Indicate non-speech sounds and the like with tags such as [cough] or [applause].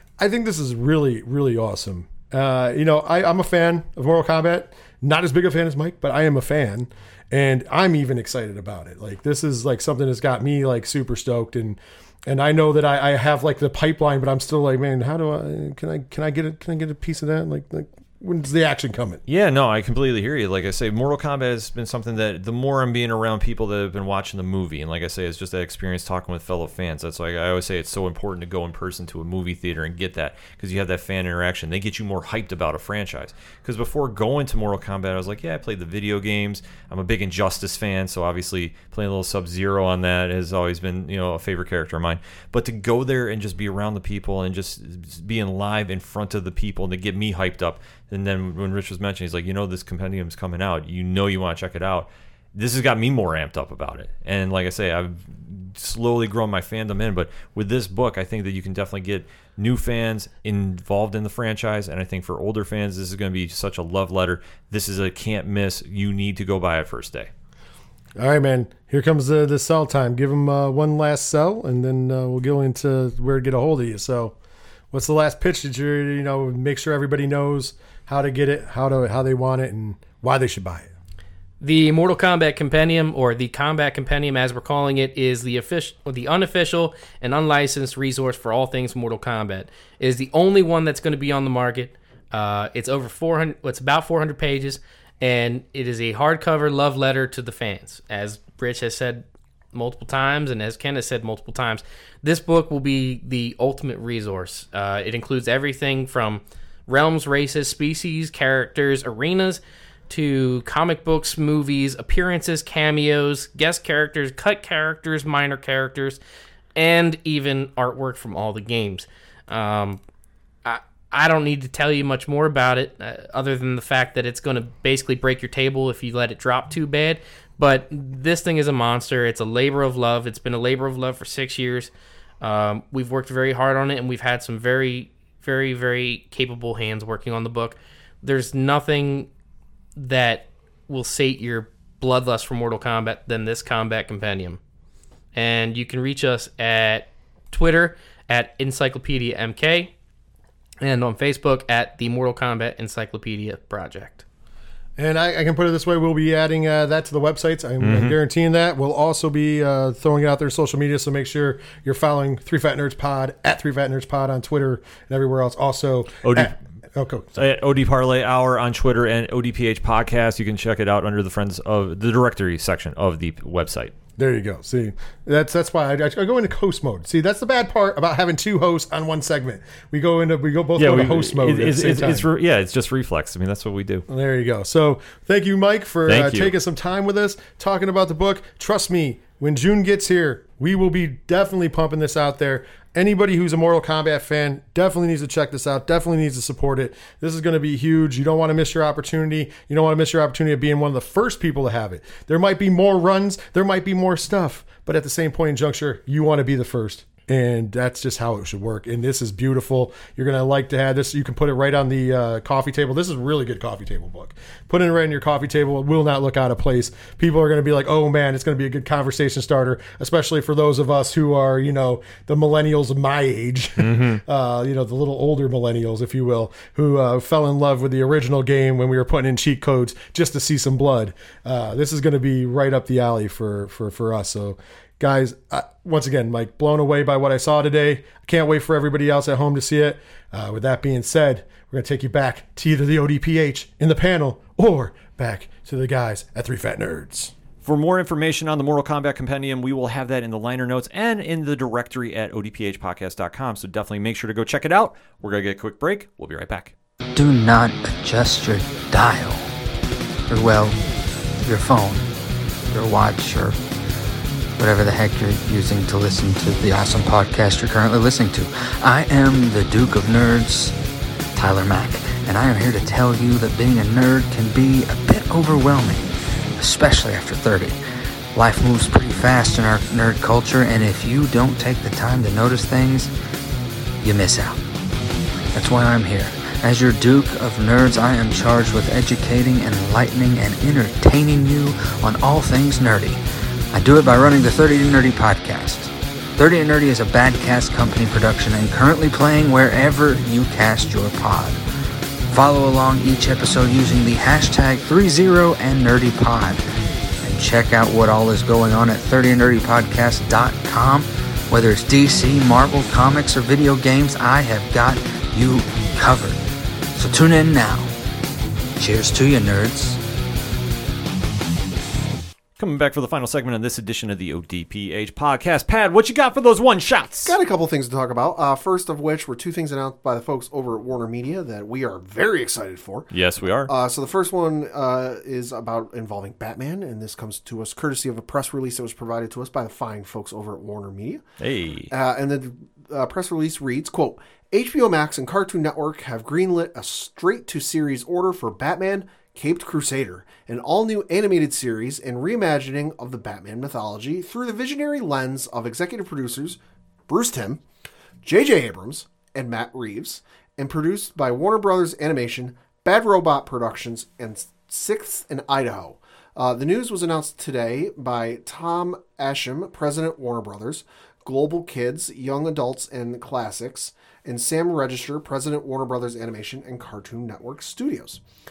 I think this is really really awesome. Uh, you know, I, I'm a fan of Mortal Kombat. Not as big a fan as Mike, but I am a fan, and I'm even excited about it. Like this is like something that's got me like super stoked and. And I know that I, I have like the pipeline, but I'm still like, man, how do I can I can I get it? Can I get a piece of that? Like, like when's the action coming? Yeah, no, I completely hear you. Like I say, Mortal Kombat has been something that the more I'm being around people that have been watching the movie, and like I say, it's just that experience talking with fellow fans. That's why I always say it's so important to go in person to a movie theater and get that because you have that fan interaction. They get you more hyped about a franchise. Because before going to Mortal Kombat, I was like, yeah, I played the video games. I'm a big Injustice fan, so obviously playing a little Sub Zero on that has always been you know a favorite character of mine. But to go there and just be around the people and just being live in front of the people and to get me hyped up. And then when Rich was mentioning, he's like, you know, this compendium's coming out. You know, you want to check it out. This has got me more amped up about it. And like I say, I've slowly grown my fandom in. But with this book, I think that you can definitely get new fans involved in the franchise. And I think for older fans, this is going to be such a love letter. This is a can't miss. You need to go buy it first day. All right, man. Here comes the the sell time. Give them uh, one last sell, and then uh, we'll go into where to get a hold of you. So, what's the last pitch that you're you know make sure everybody knows how to get it, how to how they want it, and why they should buy it. The Mortal Kombat Compendium, or the Combat Compendium as we're calling it, is the official, the unofficial and unlicensed resource for all things Mortal Kombat. It is the only one that's going to be on the market. Uh, it's over 400. It's about 400 pages, and it is a hardcover love letter to the fans. As Rich has said multiple times, and as Ken has said multiple times, this book will be the ultimate resource. Uh, it includes everything from realms, races, species, characters, arenas to comic books, movies, appearances, cameos, guest characters, cut characters, minor characters, and even artwork from all the games. Um, I, don't need to tell you much more about it, uh, other than the fact that it's going to basically break your table if you let it drop too bad. But this thing is a monster. It's a labor of love. It's been a labor of love for six years. Um, we've worked very hard on it, and we've had some very, very, very capable hands working on the book. There's nothing that will sate your bloodlust for Mortal Kombat than this combat compendium. And you can reach us at Twitter at Encyclopedia MK and on Facebook at the Mortal Kombat Encyclopedia Project. And I, I can put it this way: we'll be adding uh, that to the websites. I'm Mm-hmm. guaranteeing that. We'll also be uh, throwing it out there social media. So make sure you're following Three Fat Nerds Pod at Three Fat Nerds Pod on Twitter and everywhere else. Also, OD at, oh, cool. at OD Parlay Hour on Twitter and ODPH Podcast. You can check it out under the Friends of the directory section of the website. There you go. See, that's that's why I, I go into host mode. See, that's the bad part about having two hosts on one segment. We go into we go both go to host mode. it- at it's, it's, it's re- yeah, it's just reflex. I mean, that's what we do. There you go. So thank you, Mike, for uh, you. taking some time with us, talking about the book. Trust me, when June gets here, we will be definitely pumping this out there. Anybody who's a Mortal Kombat fan definitely needs to check this out. Definitely needs to support it. This is going to be huge. You don't want to miss your opportunity. You don't want to miss your opportunity of being one of the first people to have it. There might be more runs. There might be more stuff, but at the same point in juncture, you want to be the first. And that's just how it should work. And this is beautiful. You're gonna like to have this. You can put it right on the uh, coffee table. This is a really good coffee table book. Put it right in your coffee table. It will not look out of place. People are gonna be like, "Oh man, it's gonna be a good conversation starter," especially for those of us who are, you know, the millennials of my age, [laughs] uh, you know, the little older millennials, if you will, who uh, fell in love with the original game when we were putting in cheat codes just to see some blood. Uh, this is going to be right up the alley for for for us. So, guys, uh, once again, like blown away by what I saw today. I can't wait for everybody else at home to see it. Uh, with that being said, we're going to take you back to either the ODPH in the panel or back to the guys at Three Fat Nerds. For more information on the Mortal Kombat Compendium, we will have that in the liner notes and in the directory at odphpodcast.com. So definitely make sure to go check it out. We're going to get a quick break. We'll be right back. Do not adjust your dial. Or, well, your phone, your watch, or whatever the heck you're using to listen to the awesome podcast you're currently listening to. I am the Duke of Nerds, Tyler Mack, and I am here to tell you that being a nerd can be a bit overwhelming, especially after 30. Life moves pretty fast in our nerd culture, and if you don't take the time to notice things, you miss out. That's why I'm here. As your Duke of Nerds, I am charged with educating, enlightening, and entertaining you on all things nerdy. I do it by running the 30 to Nerdy podcast. 30 to Nerdy is a bad cast company production and currently playing wherever you cast your pod. Follow along each episode using the hashtag 30 and NerdyPod. And check out what all is going on at 30nerdypodcast.com. Whether it's DC, Marvel, comics, or video games, I have got you covered. So tune in now. Cheers to you, nerds. Coming back for the final segment on this edition of the ODPH podcast. Pad, what you got for those one shots? Got a couple things to talk about. Uh, first of which were two things announced by the folks over at Warner Media that we are very excited for. Yes, we are. Uh, so the first one uh, is about involving Batman, and this comes to us courtesy of a press release that was provided to us by the fine folks over at Warner Media. hey. Uh, and the uh, press release reads, quote, HBO Max and Cartoon Network have greenlit a straight-to-series order for Batman Caped Crusader, an all-new animated series and reimagining of the Batman mythology through the visionary lens of executive producers Bruce Timm, J.J. Abrams, and Matt Reeves, and produced by Warner Brothers Animation, Bad Robot Productions, and Sixth and Idaho. Uh, the news was announced today by Tom Ascheim, President Warner Brothers, Global Kids, Young Adults and Classics, and Sam Register, President Warner Brothers Animation and Cartoon Network Studios.